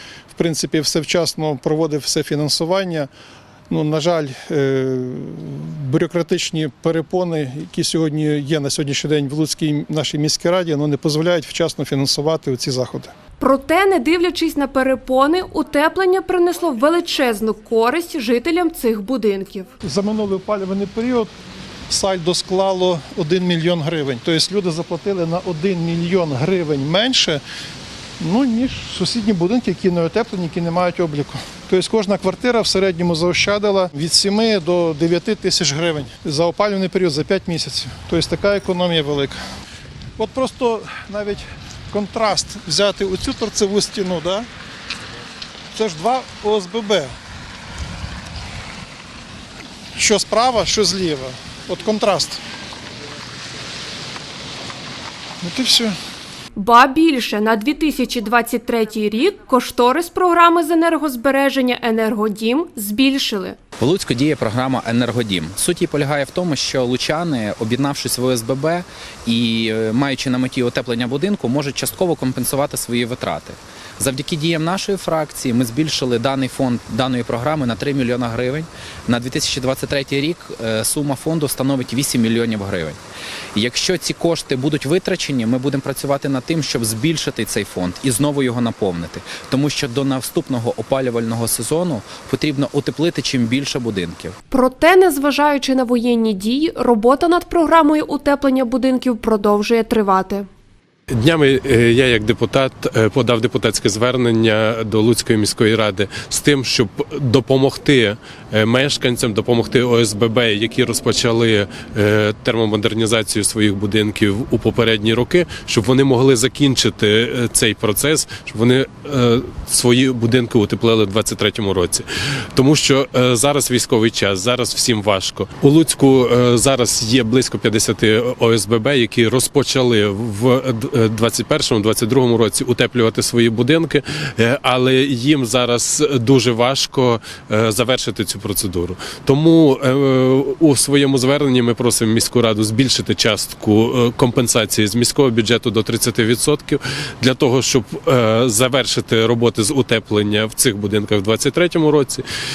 в принципі все вчасно проводив все фінансування. Ну, на жаль, е, бюрократичні перепони, які сьогодні є на сьогоднішній день в Луцькій нашій міській раді, ну, не дозволяють вчасно фінансувати ці заходи. Проте, не дивлячись на перепони, утеплення принесло величезну користь жителям цих будинків. За минулий опалювальний період сальдо склало 1 мільйон гривень. Тобто люди заплатили на 1 мільйон гривень менше, ну, ніж сусідні будинки, які не утеплені, які не мають обліку. Тобто кожна квартира в середньому заощадила від 7 до 9 тисяч гривень за опалювальний період за 5 місяців. Тобто така економія велика. От просто навіть контраст взяти оцю торцеву стіну, да? це ж два ОСББ що справа, що зліва. От контраст. От і все. Ба більше на 2023 рік кошторис програми з енергозбереження енергодім збільшили. В Луцьку діє програма Енергодім. Суть її полягає в тому, що лучани, об'єднавшись в ОСББ і е, маючи на меті утеплення будинку, можуть частково компенсувати свої витрати. Завдяки діям нашої фракції ми збільшили даний фонд даної програми на 3 мільйона гривень. На 2023 рік е, сума фонду становить 8 мільйонів гривень. Якщо ці кошти будуть витрачені, ми будемо працювати над тим, щоб збільшити цей фонд і знову його наповнити. Тому що до наступного опалювального сезону потрібно утеплити чим більше будинків. Проте, незважаючи на воєнні дії, робота над програмою утеплення будинків продовжує тривати. Днями е, я, як депутат, е, подав депутатське звернення до Луцької міської ради з тим, щоб допомогти е, мешканцям, допомогти ОСББ, які розпочали термомодернізацію своїх будинків у попередні роки, щоб вони могли закінчити цей процес, щоб вони свої будинки утеплили в 23-му році. Тому що зараз військовий час, зараз всім важко. У Луцьку зараз є близько 50 ОСББ, які розпочали в 21-22 році утеплювати свої будинки, е, але їм зараз дуже важко е, завершити цю процедуру. Тому е, у своєму зверненні ми просимо міську раду збільшити частку компенсації з міського бюджету до 30% для того, щоб завершити роботи з утеплення в цих будинках в 2023 році,